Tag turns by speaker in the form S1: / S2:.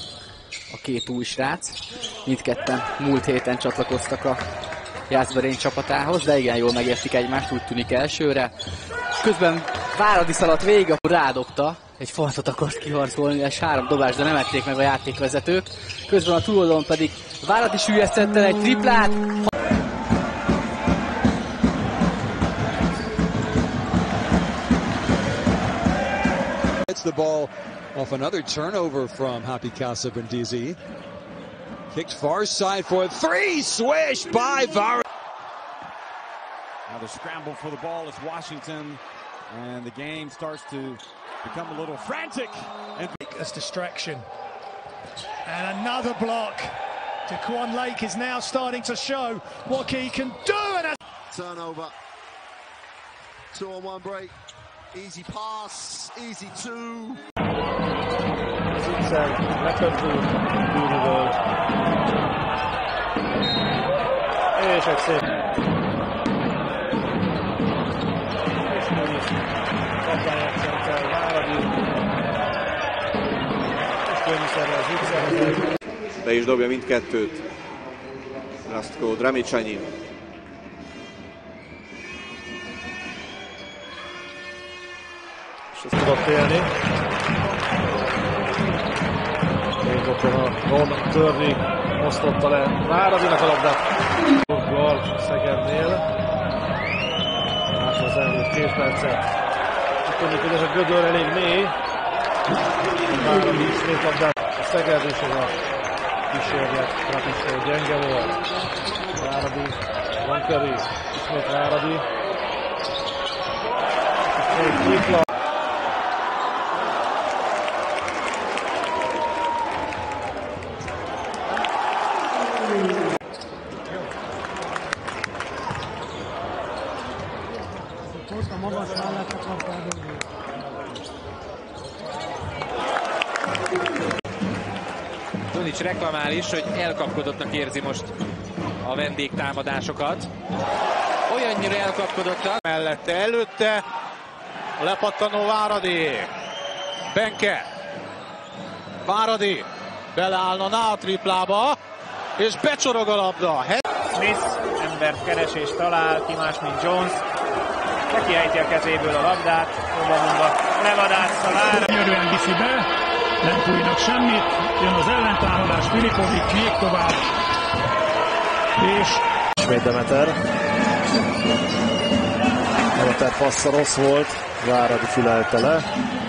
S1: a két új srác. Mindketten múlt héten csatlakoztak a Jászberény csapatához, de igen jól megértik egymást, úgy tűnik elsőre. Közben Váradi szaladt végig, akkor rádobta, egy faltot akart kiharcolni, és három dobás, de nem ették meg a játékvezetők. Közben a túloldalon pedig Váradi sülyeztette egy triplát,
S2: Gets the ball off another turnover from Happy Casa Bendizi. Kicked far side for three. Swish by Var.
S3: Now the scramble for the ball is Washington, and the game starts to become a little frantic. And
S4: as distraction. And another block. Daquan Lake is now starting to show what he can do. And a
S5: Turnover. Two on one break. Easy pass. Easy two.
S6: Zicser lekötő Bűniből. És egy szép. És új kapályát szentel Váradi. És könnyűszerre az Zicserhez.
S7: De is dobja mindkettőt. Rastko Dramicsanyi.
S6: És ezt tudott élni. Még ott a Ron Törni osztotta le Váradinak a labdát. Gól Szegednél. Lássa az elmúlt két percet. Tűnik, hogy ez a gödör elég mély. Váradi ismét labdát. A Szeged és ez a kísérlet. Trapisztó gyenge volt. Váradi, van Curry, ismét Váradi. Ismét tripla.
S8: Is, hogy elkapkodottnak érzi most a vendégtámadásokat. Olyannyira elkapkodottak.
S9: Mellette, előtte lepattanó Váradi. Benke. Váradi. Beleállna Ná a triplába, és becsorog a labda.
S10: Smith embert keres és talál, ki más, mint Jones. De kiejti a kezéből a labdát, Obamunga levadászta Vára.
S11: Gyönyörűen viszi be, nem fújnak semmit, jön az ellentámadás, Filipovic még tovább, és
S12: Ismét Demeter. Demeter passza rossz volt, Váradi fülelte le.